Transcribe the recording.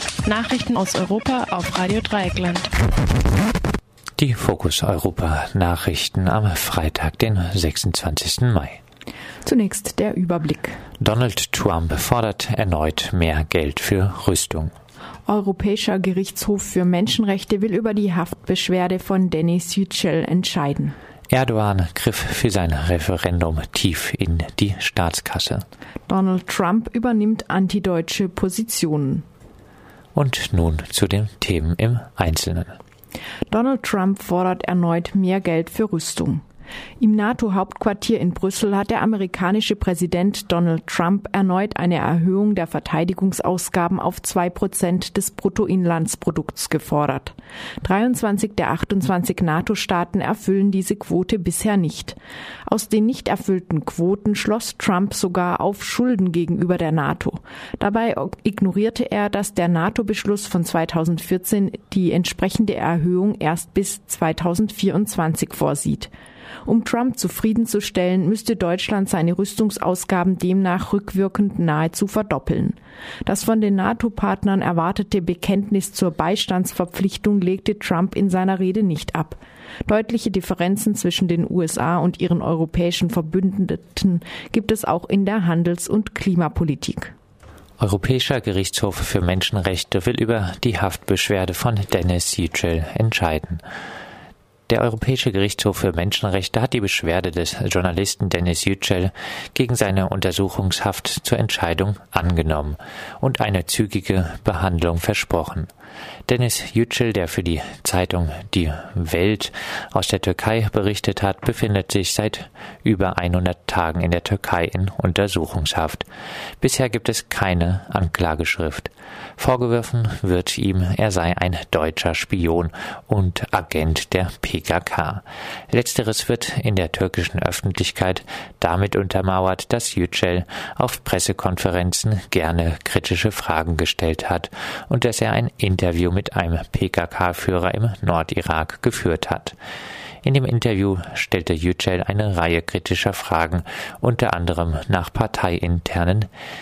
Nachrichten aus Europa auf Radio Dreieckland. Die Fokus Europa Nachrichten am Freitag, den 26. Mai. Zunächst der Überblick. Donald Trump fordert erneut mehr Geld für Rüstung. Europäischer Gerichtshof für Menschenrechte will über die Haftbeschwerde von Denis Yücel entscheiden. Erdogan griff für sein Referendum tief in die Staatskasse. Donald Trump übernimmt antideutsche Positionen. Und nun zu den Themen im Einzelnen. Donald Trump fordert erneut mehr Geld für Rüstung. Im NATO-Hauptquartier in Brüssel hat der amerikanische Präsident Donald Trump erneut eine Erhöhung der Verteidigungsausgaben auf zwei Prozent des Bruttoinlandsprodukts gefordert. 23 der 28 NATO-Staaten erfüllen diese Quote bisher nicht. Aus den nicht erfüllten Quoten schloss Trump sogar auf Schulden gegenüber der NATO. Dabei ignorierte er, dass der NATO-Beschluss von 2014 die entsprechende Erhöhung erst bis 2024 vorsieht. Um Trump zufriedenzustellen, müsste Deutschland seine Rüstungsausgaben demnach rückwirkend nahezu verdoppeln. Das von den NATO-Partnern erwartete Bekenntnis zur Beistandsverpflichtung legte Trump in seiner Rede nicht ab. Deutliche Differenzen zwischen den USA und ihren europäischen Verbündeten gibt es auch in der Handels- und Klimapolitik. Europäischer Gerichtshof für Menschenrechte will über die Haftbeschwerde von Dennis Yücel entscheiden. Der Europäische Gerichtshof für Menschenrechte hat die Beschwerde des Journalisten Dennis Yücel gegen seine Untersuchungshaft zur Entscheidung angenommen und eine zügige Behandlung versprochen. Dennis Yücel, der für die Zeitung Die Welt aus der Türkei berichtet hat, befindet sich seit über 100 Tagen in der Türkei in Untersuchungshaft. Bisher gibt es keine Anklageschrift. Vorgeworfen wird ihm, er sei ein deutscher Spion und Agent der PKK. Letzteres wird in der türkischen Öffentlichkeit damit untermauert, dass Yücel auf Pressekonferenzen gerne kritische Fragen gestellt hat und dass er ein Interview mit einem PKK-Führer im Nordirak geführt hat. In dem Interview stellte Yücel eine Reihe kritischer Fragen, unter anderem nach parteiinternen